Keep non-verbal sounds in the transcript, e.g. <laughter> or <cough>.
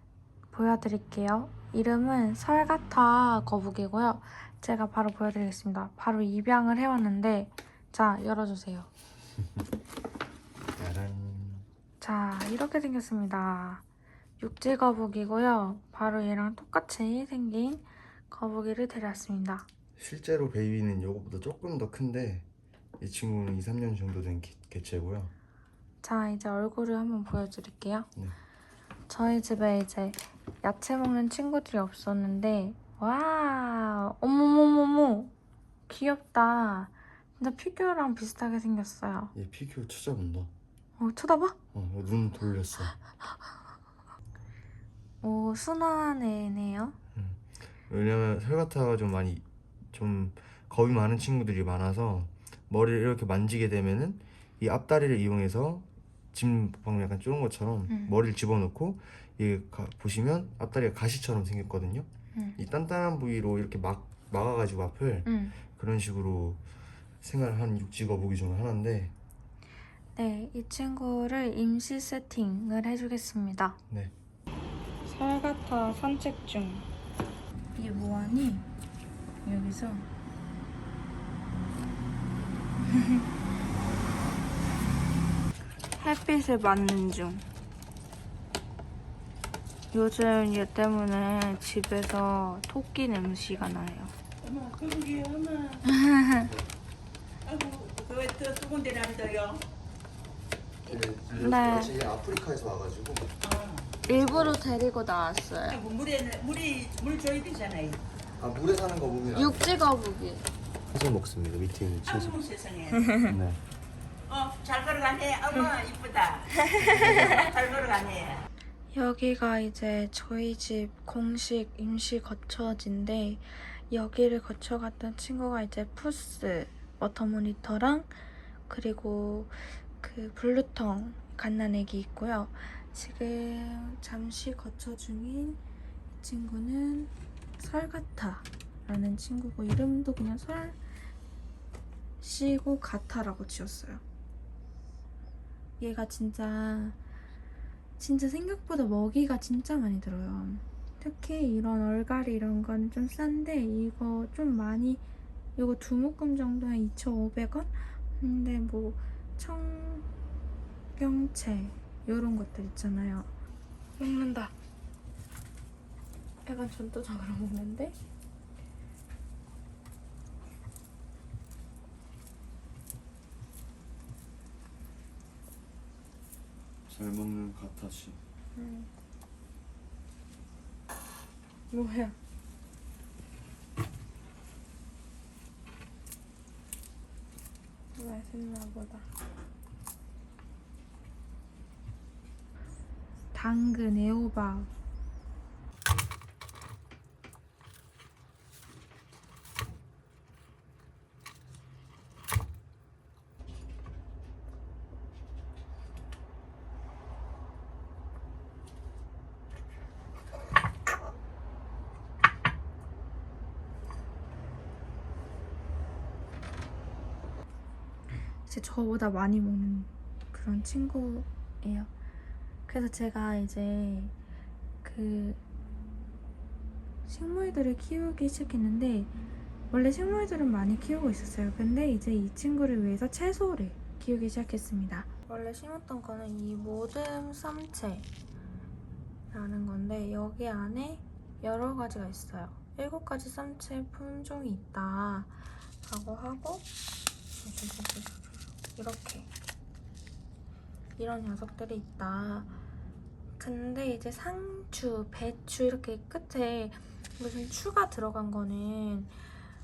보여드릴게요. 이름은 설가타 거북이고요. 제가 바로 보여드리겠습니다. 바로 입양을 해왔는데 자 열어주세요. 자 이렇게 생겼습니다. 육지 거북이고요. 바로 얘랑 똑같이 생긴 거북이를 데려왔습니다. 실제로 베이비는 이거보다 조금 더 큰데 이 친구는 2, 3년 정도 된 개, 개체고요. 자 이제 얼굴을 한번 보여드릴게요. 네. 저희 집에 이제 야채 먹는 친구들이 없었는데 와 어머머머머 귀엽다. 진짜 피규어랑 비슷하게 생겼어요. 얘 피규어 찾아본다. 어 쳐다봐? 어, 눈 돌렸어. 오 순한 애네요. 왜냐면 설가타가 좀 많이 좀 겁이 많은 친구들이 많아서 머리를 이렇게 만지게 되면은 이 앞다리를 이용해서 지금 방금 약간 쪼은 것처럼 음. 머리를 집어넣고 이 가- 보시면 앞다리가 가시처럼 생겼거든요. 응. 이 단단한 부위로 이렇게 막 막아가지고 앞을 응. 그런 식으로 생활하는 육지 거북이 중 하나인데 네, 이 친구를 임시 세팅을 해주겠습니다. 네. 설가타 산책 중. 이게 뭐하니? 여기서. <laughs> 햇빛을 맞는 중. 요즘 얘 때문에 집에서 토끼 냄새가 나요. 어머, 그러게, 어머. <laughs> 아이고, 그왜또 두군 데 남더요? 네. 아프리카에서 와가지고 일부러 데리고 나왔어요. 아이고, 물에, 물이, 물 줘야 되잖아요. 아 물에 사는 거북이 육지 거북이. 채소 먹습니다. 밑에 있는 채소. 아이고, 세상에. 네. 어, 잘 걸어가네. 어머, 이쁘다. <laughs> 잘 걸어가네. 여기가 이제 저희 집 공식 임시 거처지인데 여기를 거쳐갔던 친구가 이제 푸스 워터 모니터랑 그리고 그 블루텅 갓난애기 있고요. 지금 잠시 거처 중인 이 친구는 설가타라는 친구고 이름도 그냥 설 씨고 가타라고 지었어요. 얘가 진짜 진짜 생각보다 먹이가 진짜 많이 들어요. 특히 이런 얼갈이 이런 건 좀 싼데 이거 좀 많이 이거 두 묶음 정도 한 2,500원? 근데 뭐 청경채 이런 것들 있잖아요. 먹는다. 약간 전투적으로 먹는데 잘 먹는 가타시. 음. 뭐야? 맛있나 보다. 당근 애호박. 제 저보다 많이 먹는 그런 친구예요. 그래서 제가 이제 그 식물들을 키우기 시작했는데 원래 식물들은 많이 키우고 있었어요. 근데 이제 이 친구를 위해서 채소를 키우기 시작했습니다. 원래 심었던 거는 이 모듬 쌈채라는 건데 여기 안에 여러 가지가 있어요. 일곱 가지 쌈채 품종이 있다 라고 하고 이렇게 이런 녀석들이 있다. 근데 이제 상추, 배추 이렇게 끝에 무슨 추가 들어간 거는